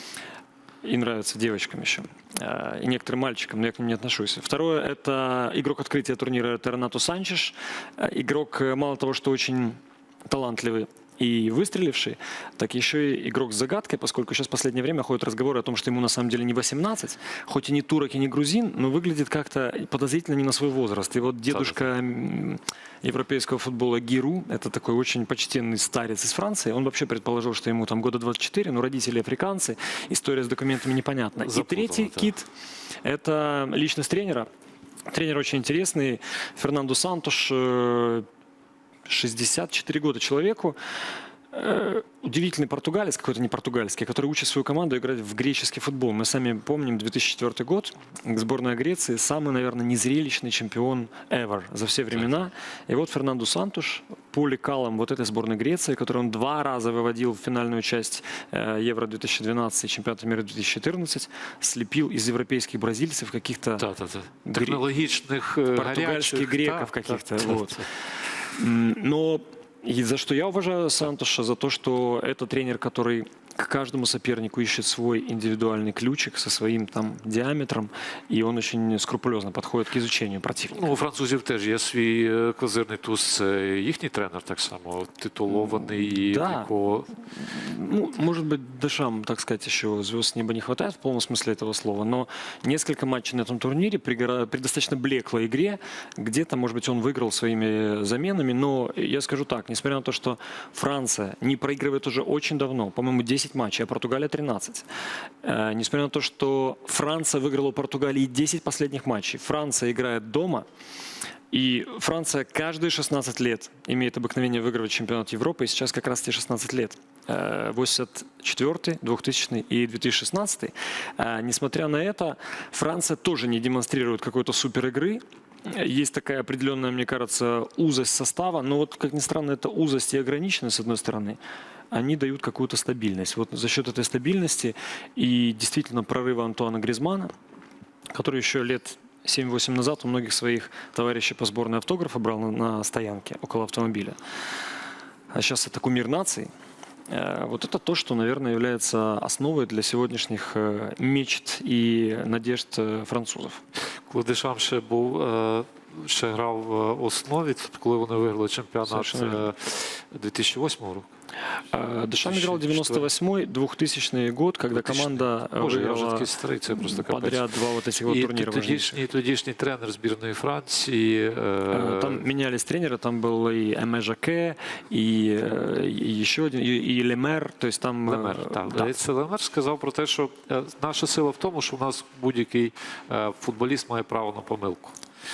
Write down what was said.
И нравится девочкам еще. Э, И некоторым мальчикам, но я к ним не отношусь. Второе – это игрок открытия турнира, это Ренато Санчеш. Игрок, мало того, что очень талантливый и выстреливший, так еще и игрок с загадкой, поскольку сейчас в последнее время ходят разговоры о том, что ему на самом деле не 18, хоть и не турок, и не грузин, но выглядит как-то подозрительно не на свой возраст. И вот дедушка европейского футбола Гиру, это такой очень почтенный старец из Франции, он вообще предположил, что ему там года 24, но родители африканцы, история с документами непонятна. И Запутано, третий да. кит – это личность тренера. Тренер очень интересный, Фернандо Сантош, э, 64 года человеку. Э, Удивительный португалец, какой-то не португальский, который учит свою команду играть в греческий футбол. Мы сами помним 2004 год, сборная Греции, самый, наверное, незрелищный чемпион ever за все времена. И вот Фернандо Сантуш по лекалам вот этой сборной Греции, которую он два раза выводил в финальную часть э, Евро-2012 и чемпионата мира 2014, слепил из европейских бразильцев каких-то Та, та, та. Грі- Технологічних е, португальских греков каких-то. та, вот. та. М, Но и за что я уважаю Сантоша, за то, что это тренер, который к каждому сопернику ищет свой индивидуальный ключик со своим там диаметром, и он очень скрупулезно подходит к изучению противника. Ну, у французов тоже є свій э, козирний туз, э, це їхній тренер так само, титулованный. да. Никого... Ну, может быть, Дешам, так сказать, еще звезд неба не хватает в полном смысле этого слова, но несколько матчей на этом турнире при, при достаточно блеклой игре, где-то, может быть, он выиграл своими э, заменами, но я скажу так, несмотря на то, что Франция не проигрывает уже очень давно, по-моему, 10 матчей, а Португалия 13, э, несмотря на то, что Франция выиграла у Португалии 10 последних матчей, Франция играет дома, и Франция каждые 16 лет имеет обыкновение выигрывать чемпионат Европы, и сейчас как раз те 16 лет. э, 84, 2000 и 2016. Э, Несмотря на это, Франция тоже не демонстрирует какой-то супер игры. Есть такая определенная, мне кажется, узость состава, но вот, как ни странно, эта узость и ограниченность, с одной стороны, они дают какую-то стабильность. Вот за счет этой стабильности и действительно прорыва Антуана Гризмана, который еще лет 7-8 назад у многих своих товарищей по сборной автографа брал на, на стоянке около автомобиля. А сейчас это кумир наций. Э, вот это то, что, наверное, является основой для сегодняшних э, мечт и надежд э, французов. Коли Дешам ще був ще грав в основі, коли вони виграли чемпіонат 2008 року. Душа играл 98-2000 год, когда команда э, Боже, я вже такий старий, це просто капець. подряд два вот этих вот турнира. И тодішній, тодішній тренер збірної Франції. Э, там менялись тренеры, там был и Эме Жаке, и, э, и еще один, и, и Лемер. То есть там... Лемер, так. Да. Це Лемер сказал про те, что наша сила в том, что у нас будь-який футболист має право на помилку.